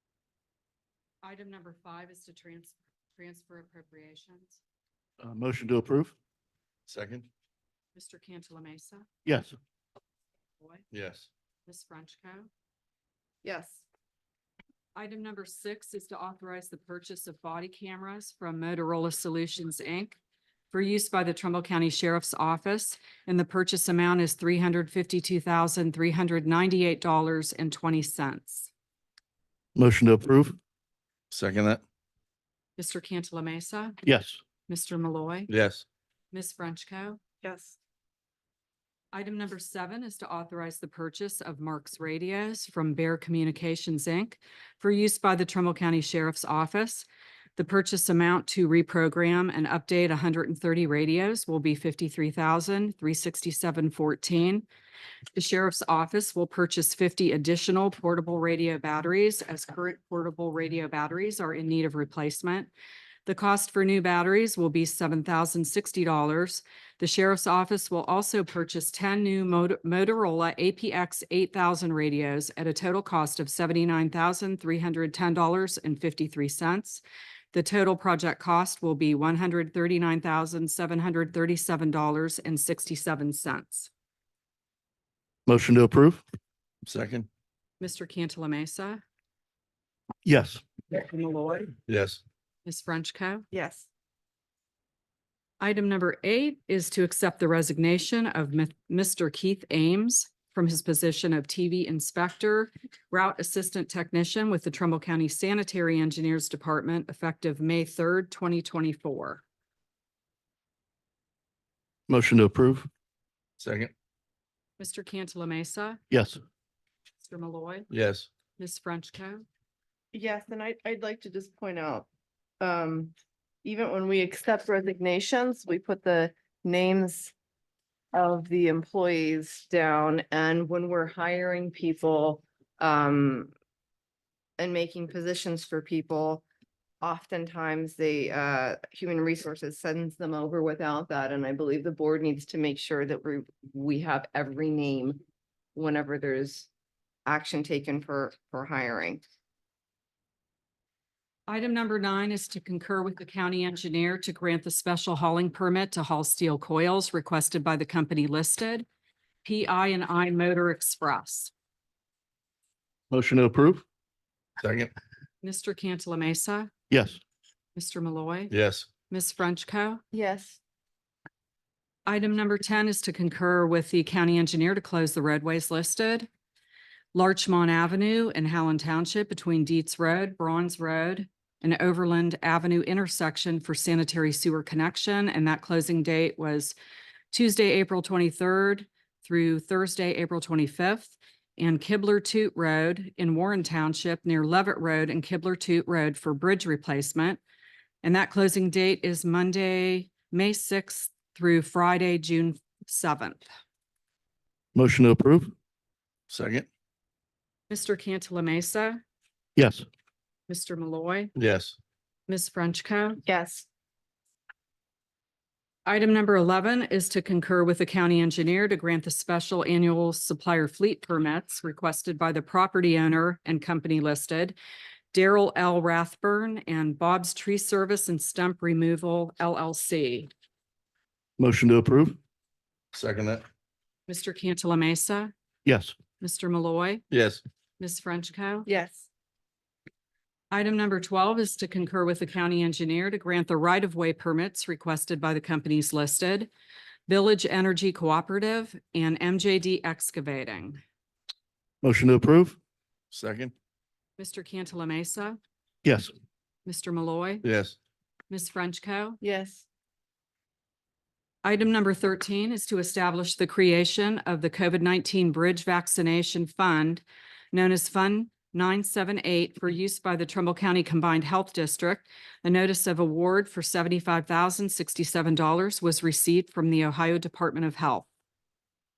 Item number five is to trans, transfer appropriations. Uh, motion to approve? Second? Mr. Cantala Mesa, Yes. Boyd, Yes. Ms. Frenchco. yes, Item number six is to authorize the purchase of body cameras from Motorola Solutions, Inc. for use by the Trumbull County Sheriff's Office, and the purchase amount is three hundred fifty-two thousand, three hundred ninety-eight dollars and twenty cents. Motion to approve? Second that? Mr. Cantala Mesa, Yes. Mr. Malloy, Yes. Ms. Frenchco. yes, Item number seven is to authorize the purchase of Mark's radios from Bear Communications, Inc. for use by the Trumbull County Sheriff's Office. The purchase amount to reprogram and update hundred and thirty radios will be fifty-three thousand, three sixty-seven fourteen. The Sheriff's Office will purchase fifty additional portable radio batteries as current portable radio batteries are in need of replacement. The cost for new batteries will be seven thousand sixty dollars. The sheriff's office will also purchase ten new Mot- Motorola APX eight thousand radios at a total cost of seventy-nine thousand three hundred ten dollars and fifty-three cents. The total project cost will be one hundred thirty-nine thousand seven hundred thirty-seven dollars and sixty-seven cents. Motion to approve? Second? Mr. Cantala Mesa, Yes. Mr. Malloy, Yes. Ms. Frenchco. yes, Item number eight is to accept the resignation of Mi- Mr. Keith Ames from his position of TV Inspector, Route Assistant Technician with the Trumbull County Sanitary Engineers Department effective May third, twenty twenty-four. Motion to approve? Second? Mr. Cantala Mesa, Yes. Mr. Malloy, Yes. Ms. Frenchco. yes, and I, I'd like to just point out, um, even when we accept resignations, we put the names of the employees down, and when we're hiring people, um, and making positions for people, oftentimes the uh, human resources sends them over without that, and I believe the board needs to make sure that we, we have every name whenever there's action taken for, for hiring. Item number nine is to concur with the county engineer to grant the special hauling permit to haul steel coils requested by the company listed, PI and I Motor Express. Motion to approve? Second? Mr. Cantala Mesa, Yes. Mr. Malloy. Yes. Ms. Frenchco. Yes, Item number ten is to concur with the county engineer to close the roadways listed. Larchmont Avenue in Howland Township between Dietz Road, Bronze Road, and Overland Avenue intersection for sanitary sewer connection, and that closing date was Tuesday, April twenty-third through Thursday, April twenty-fifth, and Kibler Toot Road in Warren Township near Levitt Road and Kibler Toot Road for bridge replacement. And that closing date is Monday, May sixth through Friday, June seventh. Motion to approve? Second? Mr. Cantala Mesa, Yes. Mr. Malloy, Yes. Ms. Frenchco. yes, Item number eleven is to concur with the county engineer to grant the special annual supplier fleet permits requested by the property owner and company listed, Daryl L. Rathburn and Bob's Tree Service and Stump Removal LLC. Motion to approve? Second that? Mr. Cantala Mesa, Yes. Mr. Malloy, Yes. Ms. Frenchco. yes, Item number twelve is to concur with the county engineer to grant the right-of-way permits requested by the companies listed, Village Energy Cooperative and MJD Excavating. Motion to approve? Second? Mr. Cantala Mesa, Yes. Mr. Malloy, Yes. Ms. Frenchco. yes, Item number thirteen is to establish the creation of the COVID nineteen Bridge Vaccination Fund, known as Fund nine seven eight, for use by the Trumbull County Combined Health District. A notice of award for seventy-five thousand sixty-seven dollars was received from the Ohio Department of Health.